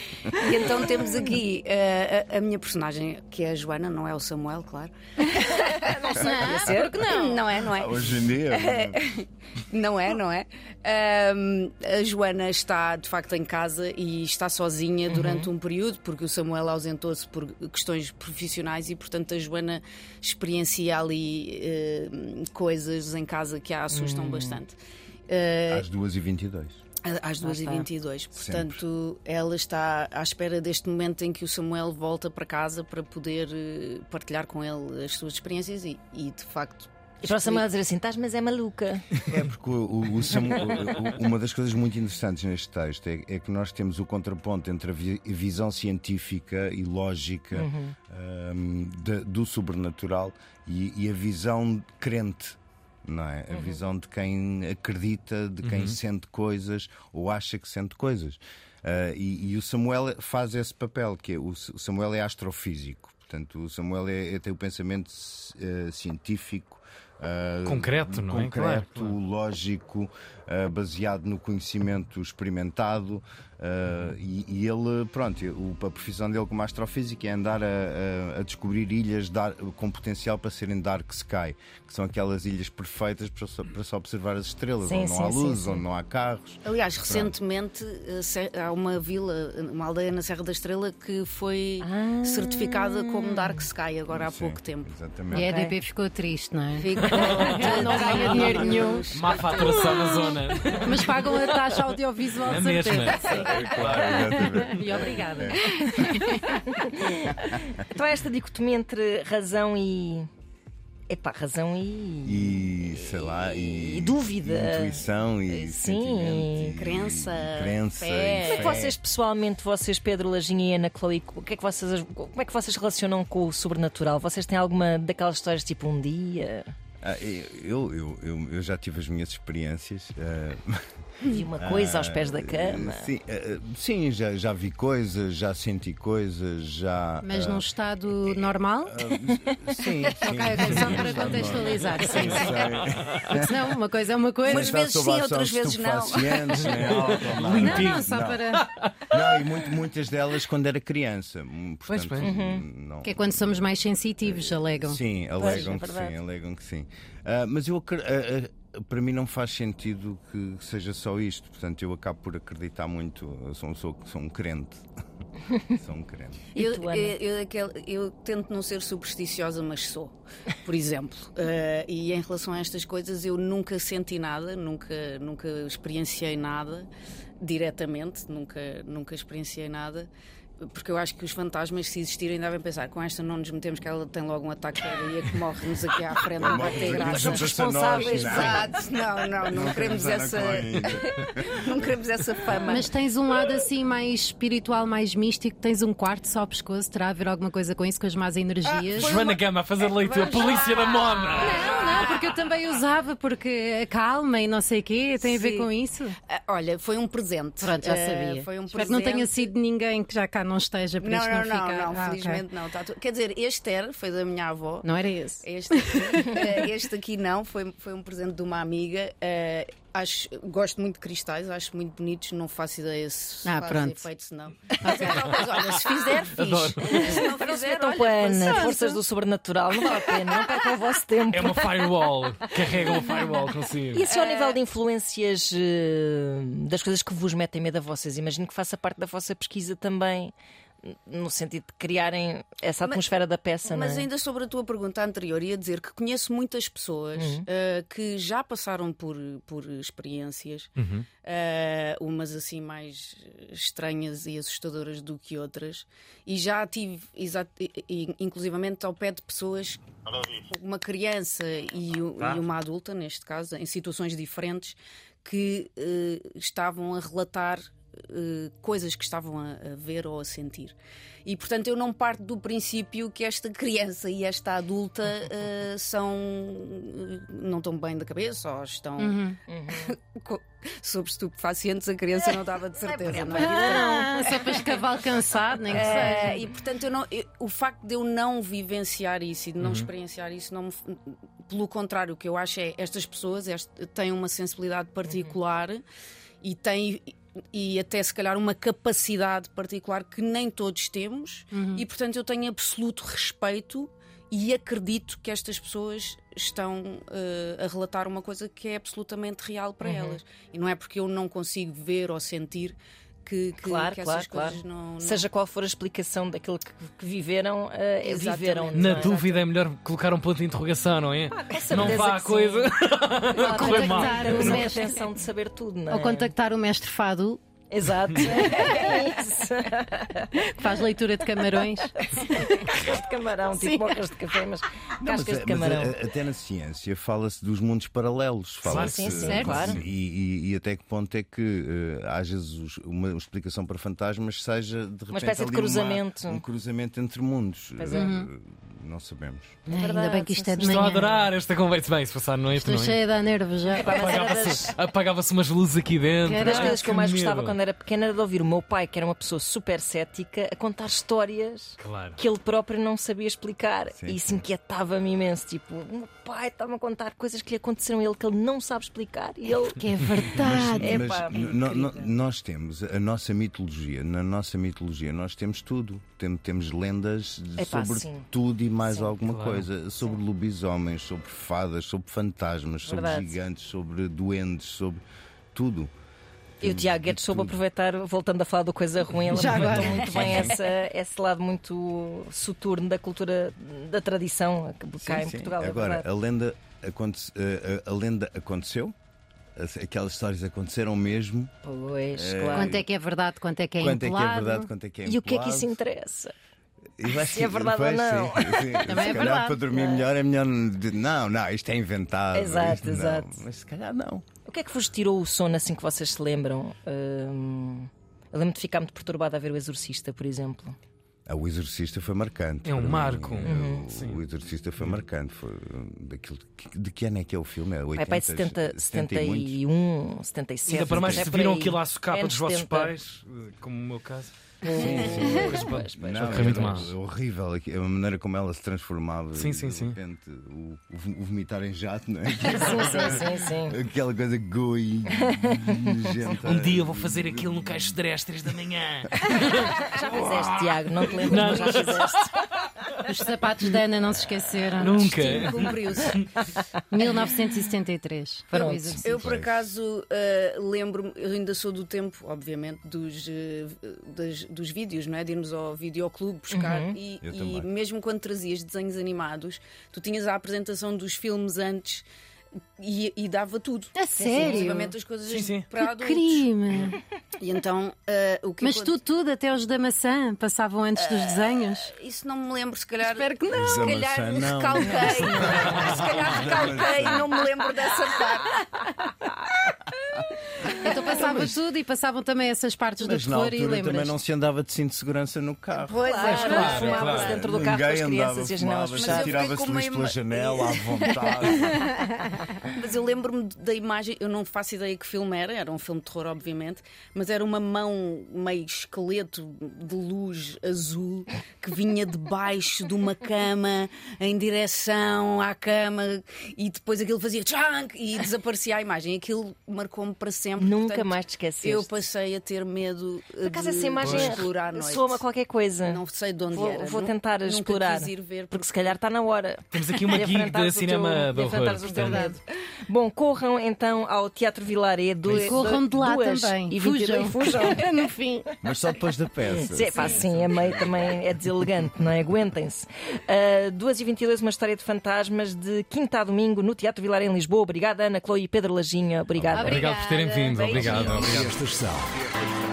e então temos aqui eh, a, a minha personagem, que é a Joana, não é o Samuel, claro. Não, porque não? Não é, não é? Hoje em dia. Não é, não é? Ahm, a Joana está de facto em casa e está sozinha durante um período, porque o Samuel ausentou-se por questões profissionais e, portanto, a Joana experiencia ali eh, coisas em casa que a assustam bastante. É. Eh, Às 2h22. a- Às 2h22. Portanto, ela está à espera deste momento em que o Samuel volta para casa para poder eh, partilhar com ele as suas experiências e, e, de facto. E para o Samuel dizer assim, estás, mas é maluca. É porque o- o- o Samu- o- o- uma das coisas muito interessantes neste texto é, é que nós temos o contraponto entre a vi- a visão científica e lógica Uhum. ahm, da- do sobrenatural e, e a visão crente. Não é? Uhum. A visão de quem acredita, de quem sente coisas ou acha que sente coisas. Ah, e, e o Samuel faz esse papel, que é, o S- o Samuel é astrofísico. Portanto, o Samuel é- é- tem o pensamento eh, científico. ah, Concreto, não é? Claro, concreto, lógico, ah, baseado no conhecimento experimentado. ah, e, e ele, pronto, o- a profissão dele como astrofísico é andar a, a- a descobrir ilhas dar- com potencial para serem dark sky, que são aquelas ilhas perfeitas para só, para só observar as estrelas, Sim, onde não há sim, luz, sim, sim. onde não há carros. Aliás, recentemente eh, se- há uma vila, uma aldeia na Serra da Estrela que foi certificada como Dark Sky agora há Sim, pouco tempo. Exatamente. É, É, E a EDP ficou triste, não é? Ficou- não ganha dinheiro nenhum. Má faturação na zona. É Mas pagam a taxa audiovisual, Na de certeza. mesma. Claro, exatamente. E obrigada. Então é esta dicotomia entre razão e. Epá, razão e. E sei lá, e, E dúvida. e intuição, e Sim, sentimento, e- crença, e crença, fé. e Como é que fé. vocês, pessoalmente, vocês, Pedro Lajinha e Ana Chloe, o que é que vocês, como é que vocês relacionam com o sobrenatural? Vocês têm alguma daquelas histórias tipo um dia Ah, eu, eu, eu, eu já tive as minhas experiências. ah, vi uma coisa aos pés da cama? Sim, eh, sim, já, já vi coisas, já senti coisas, já. Mas eh, num estado normal? Sim, sim. Ok, ok, só para contextualizar. Sim, sim. Senão, uma coisa é uma coisa. Umas vezes sim, outras vezes não. né? não. Não, não, só para. Não, e muito- muitas delas quando era criança. hum, Pois Portanto, bem. não, Que é quando somos mais sensitivos, alegam. Sim, é alegam que verdade. sim, alegam que sim. Ah, mas eu acre- ah, ah, para mim não faz sentido que seja só isto. Portanto, eu acabo por acreditar muito. Eu sou, sou, sou um crente. sou um crente. E Eu, tu, Ana? eu, eu daquele- eu tento não ser supersticiosa, mas sou, por exemplo. Eh, e em relação a estas coisas, eu nunca senti nada, nunca, nunca experienciei nada diretamente, nunca, nunca experienciei nada. Porque eu acho que os fantasmas, se existirem, devem pensar com esta não nos metemos, que ela tem logo um ataque cardíaco que morre-nos aqui à frente, não vai ter Morre-nos aqui, graça. somos responsáveis, não. é? Exato, não, não, não, queremos Ana essa, Cohen. não queremos essa fama. Mas tens um lado assim mais espiritual, mais místico, tens um quarto só ao pescoço, terá a ver alguma coisa com isso, com as más energias? Joana Gama a fazer leitura, polícia da Mona. Não, não, porque eu também usava, porque a calma e não sei o quê, tem a ver Sim. com isso? Ah, Olha, foi um presente. Pronto, já Eh, sabia. foi um Espero presente. que não tenha sido ninguém que já cá não esteja, por Não, isto não, não, não, ficar. não, Ah, ok. felizmente É. não. Tá tudo- Quer dizer, este era, foi da minha avó. Não era esse. Este, eh, este aqui não, foi, foi um presente de uma amiga. eh, acho, gosto muito de cristais, acho muito bonitos, não faço ideia se Ah, faz pronto. efeito, se não. Mas olha, se fizer, fiz. Adoro. Se não fizer, Então, olha, com a Ana, passou. forças do sobrenatural, não vale a pena, não percam o vosso tempo. É uma firewall. Carrega uma firewall consigo. E assim, É. ao nível de influências eh, das coisas que vos metem medo a vocês, imagino que faça parte da vossa pesquisa também, no sentido de criarem essa atmosfera da peça, Mas não é? ainda sobre a tua pergunta anterior, ia dizer que conheço muitas pessoas Uhum. eh, que já passaram por, por experiências, Uhum. eh, umas assim mais estranhas e assustadoras do que outras, e já tive, exa- e- e- inclusivamente ao pé de pessoas, uma criança e, o- e uma adulta, neste caso, em situações diferentes, que eh, estavam a relatar eh, coisas que estavam a, a ver ou a sentir. E portanto eu não parto do princípio que esta criança e esta adulta eh, são eh, não estão bem da cabeça ou estão co- sob estupefacientes, a criança Uhum. não estava de certeza. não é? Ah, só para escavar cansado, nem que seja. Eh, e portanto eu não- eu- o facto de eu não vivenciar isso e de não Uhum. experienciar isso não me, f- pelo contrário o que eu acho é estas pessoas este- têm uma sensibilidade particular e têm e até se calhar uma capacidade particular que nem todos temos e portanto eu tenho absoluto respeito e acredito que estas pessoas estão eh, a relatar uma coisa que é absolutamente real para elas e não é porque eu não consigo ver ou sentir que, que, Claro, que claro, essas claro. coisas não, não Seja qual for a explicação daquilo que, que viveram, eh, Exatamente. viveram. não Na é? dúvida é melhor colocar um ponto de interrogação, não é? certeza não vá a que coisa. Claro, correr mal. contactar o Não. mestre. a intenção de saber tudo, não é? Ou contactar o mestre Fado Exato. É isso. que faz leitura de camarões. É Cascas de camarão, tipo bocas de café, mas Mas, é, é, cascas de mas, camarão. a- até na ciência fala-se dos mundos paralelos. Fala-se, sim, sim, claro. E, e- e até que ponto é que eh, há às vezes os- uma explicação para fantasmas seja de repente espécie de ali cruzamento. um cruzamento entre mundos. Pois é. Eh, Não sabemos. Ainda bem que isto é de Estou a manhã. adorar esta conversa. Bem, se passar noite, Estou não é? cheia de nervos já. Mas era das- Apagava-se apagava-se umas luzes aqui dentro. Era das Ai, coisas que eu mais medo. gostava quando era pequena era de ouvir o meu pai, que era uma pessoa super cética, a contar histórias Claro. que ele próprio não sabia explicar. Sim, e isso sim. inquietava-me imenso. Tipo, o meu pai estava a contar coisas que lhe aconteceram a ele que ele não sabe explicar. E ele. Que é verdade. É pá, n- no- no- nós temos a nossa mitologia, na nossa mitologia nós temos tudo. Tem- temos lendas de- É pá, sobre sim. tudo e mais alguma claro. coisa, sobre lobisomens, sobre fadas, sobre fantasmas, sobre Verdade. gigantes, sobre duendes, sobre tudo. E o Tiago Guedes soube aproveitar, voltando a falar do coisa ruim, ele Já aproveitou agora. muito bem essa, esse lado muito soturno da cultura, da tradição que cá em Sim, sim. Portugal. é Agora, verdade. a lenda, aconte- a- a- a lenda aconteceu, As- aquelas histórias aconteceram mesmo. eh, Pois, claro. Quanto é que é verdade, quanto é que é quanto é que é empolado. verdade, quanto é que é E o que é que isso empolado. interessa? E vai Se é verdade vai ou não. ser- sim, se Também é calhar verdade, para dormir melhor é melhor. Não, não, isto é inventado. Exato, isto não. exato. Mas se calhar não. O que é que vos tirou o sono assim que vocês se lembram? Hum, eu lembro de ficar muito perturbada a ver o Exorcista, por exemplo. Ah, O Exorcista foi marcante. É um para mim. marco. Uhum, Eu- Sim. O Exorcista foi marcante. Foi daquilo que- de que ano é que é o filme? É 80, Vai para 70, 71. 71, 77. Ainda para mais é se por viram aí. aquilo à socapa Anos dos vossos 70. pais, eh, como o meu caso. Pois, pois, pois. Não, Foi muito era mal. horrível aqui- a maneira como ela se transformava. Sim, e, sim, de sim. repente, o, o vom- o vomitar em jato, não é? Sim, sim, sim, sim. Aquela coisa goi. nojenta. Um dia eu vou fazer aquilo no caixa de dré às 3 da manhã. Ah, Já fizeste, Tiago, não te lembro, Não, mas já fizeste. Os sapatos da Ana não se esqueceram. Nunca. Cumpriu-se. 1973. Foi o exercício. Eu, por acaso, ah, lembro-me, eu ainda sou do tempo, obviamente, dos, ah, das- dos vídeos, não é? De irmos ao videoclube buscar. E, Uhum. Eu e também. mesmo quando trazias desenhos animados, tu tinhas a apresentação dos filmes antes e, e dava tudo. A sério? Inclusivamente as coisas Sim, sim. para adultos. Crime! E então, ah, o que Mas aconte- tu tudo, até os da maçã, passavam antes dos desenhos. Isso não me lembro, se calhar. Espero que não. Os Se da maçã, calhar não. recalquei. Se calhar recalquei, não me lembro dessa parte. Então passava tudo e passavam também essas partes Mas do na terror e altura também lembras. não se andava de cinto de segurança no carro. Pois é, Claro, claro, fumava-se claro. Ah, dentro do carro com as Ninguém crianças e as janelas fumava-se, Mas fechadas. eu fiquei Tirava-se com uma luz pela ima- janela à vontade. Mas eu lembro-me da imagem, eu não faço ideia que filme era, era um filme de terror, obviamente, mas era uma mão meio esqueleto de luz azul que vinha debaixo de uma cama em direção à cama e depois aquilo fazia tchank e desaparecia a imagem. Aquilo marcou-me para sempre. Nunca portanto, mais te esqueceste. Eu passei a ter medo eh, Por acaso essa de imagem explorar à noite. soma qualquer coisa. Não sei de onde vou, era. vou Nu- tentar nunca explorar. quis ir ver Porque se calhar está na hora. Temos aqui uma de guia enfrentares de o cinema teu- de de horror. enfrentares o teu portanto. medo. Bom, corram então ao Teatro Vilaredo. E Corram de lá duas também. E fujam. 22 fujam. no fim. Mas só depois da peça. Sim, pá, sim, a meio também é deselegante, não é? Aguentem-se. Ah, 2h22, uma história de fantasmas de quinta a domingo no Teatro Vilar em Lisboa. Obrigada, Ana Chloe e Pedro Lajinha. Obrigada. Obrigado por terem vindo. Obrigado. obrigado. Estas são